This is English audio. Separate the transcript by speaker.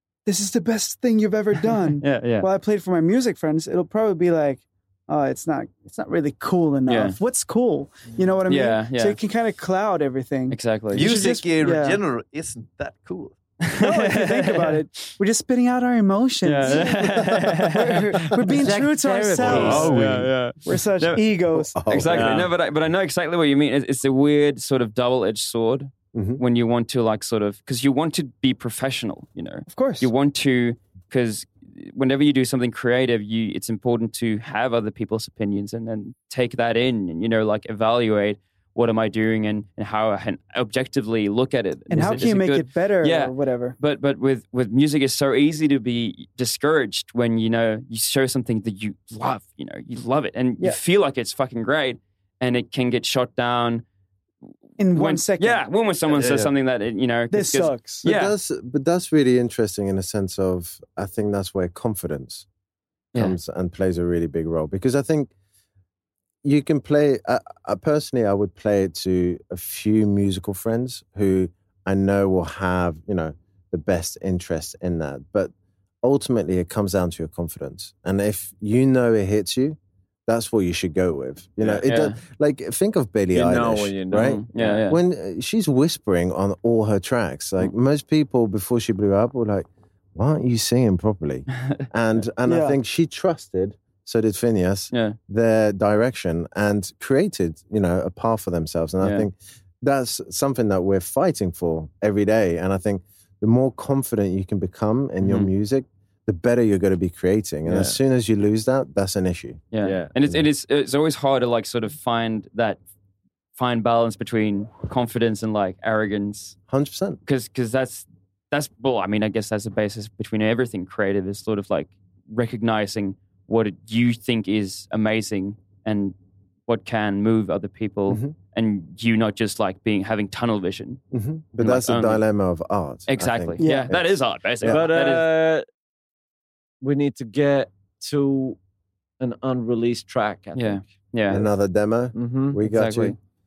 Speaker 1: this is the best thing you've ever done.
Speaker 2: Yeah, yeah.
Speaker 1: Well, I played for my music friends. It'll probably be like, oh, it's not, it's not really cool enough.
Speaker 2: Yeah.
Speaker 1: What's cool? You know what I mean?
Speaker 2: Yeah, yeah.
Speaker 1: So it can kind of cloud everything.
Speaker 2: Exactly.
Speaker 1: You should
Speaker 3: Music
Speaker 1: just-
Speaker 3: in
Speaker 1: yeah.
Speaker 3: general isn't that cool.
Speaker 1: If you think about it, we're just spitting out our emotions. we're, we're being
Speaker 3: Exact
Speaker 1: true to
Speaker 3: therapy.
Speaker 1: ourselves.
Speaker 3: Oh,
Speaker 2: yeah, yeah.
Speaker 1: We're such
Speaker 2: No,
Speaker 1: egos.
Speaker 2: Exactly.
Speaker 1: Oh, Yeah.
Speaker 2: No, but I, but I know exactly what you mean. It's, it's a weird sort of double edged sword
Speaker 1: Mm-hmm.
Speaker 2: when you want to like sort of because you want to be professional, you know. Of
Speaker 1: course,
Speaker 2: you want to because whenever you do something creative, you it's important to have other people's opinions and then take that in and you know like evaluate what am I doing and and how and objectively look at it
Speaker 1: And
Speaker 2: Is
Speaker 1: how
Speaker 2: is
Speaker 1: can you make
Speaker 2: good-
Speaker 1: it better
Speaker 2: Yeah,
Speaker 1: or whatever?
Speaker 2: but but with with music it's so easy to be discouraged when you know you show something that you love you know you love it and
Speaker 1: Yeah.
Speaker 2: you feel like it's fucking great and it can get shot down
Speaker 1: In
Speaker 2: when,
Speaker 1: one second.
Speaker 2: yeah when, when someone
Speaker 4: Yeah,
Speaker 2: says
Speaker 4: yeah.
Speaker 2: something that it, you know
Speaker 1: This
Speaker 2: gets-
Speaker 1: sucks.
Speaker 4: But
Speaker 2: yeah
Speaker 4: that's but that's really interesting in a sense of I think that's where confidence
Speaker 2: Yeah.
Speaker 4: comes and plays a really big role because I think you can play. I, I personally, I would play it to a few musical friends who I know will have you know the best interest in that. But ultimately, it comes down to your confidence, and if you know it hits you, that's what you should go with. You know,
Speaker 5: Yeah.
Speaker 4: it
Speaker 5: Yeah.
Speaker 4: does, like think of Billie
Speaker 5: You
Speaker 4: Eilish,
Speaker 5: know what you know.
Speaker 4: right?
Speaker 5: Yeah, Mm. yeah.
Speaker 4: When uh, she's whispering on all her tracks, like most people before she blew up were like, "Why aren't you singing properly?" and and I
Speaker 3: Yeah.
Speaker 4: think she trusted, so did Phineas,
Speaker 2: yeah.
Speaker 4: their direction and created, you know, a path for themselves. And I
Speaker 3: Yeah.
Speaker 4: think that's something that we're fighting for every day. And I think the more confident you can become in your
Speaker 5: Mm-hmm.
Speaker 4: music, the better you're going to be creating. And
Speaker 2: Yeah.
Speaker 4: as soon as you lose that, that's an issue.
Speaker 2: yeah and it's, it is it's always hard to like sort of find that fine balance between confidence and like arrogance
Speaker 4: 100%
Speaker 2: because because that's that's well i mean i guess that's the basis between everything creative is sort of like recognizing what it, you think is amazing and what can move other people
Speaker 4: Mhm.
Speaker 2: and you not just like being having tunnel vision
Speaker 4: hmm But
Speaker 2: And,
Speaker 4: that's
Speaker 2: like,
Speaker 4: the
Speaker 2: only-
Speaker 4: dilemma of art. I
Speaker 2: exactly
Speaker 4: think.
Speaker 2: yeah, that is art basically
Speaker 5: But
Speaker 2: That is-
Speaker 5: uh, we need to get to an unreleased track. I
Speaker 2: yeah
Speaker 5: think.
Speaker 2: yeah
Speaker 4: Another demo.
Speaker 3: Mm-hmm.
Speaker 5: Mhm.
Speaker 4: We got you.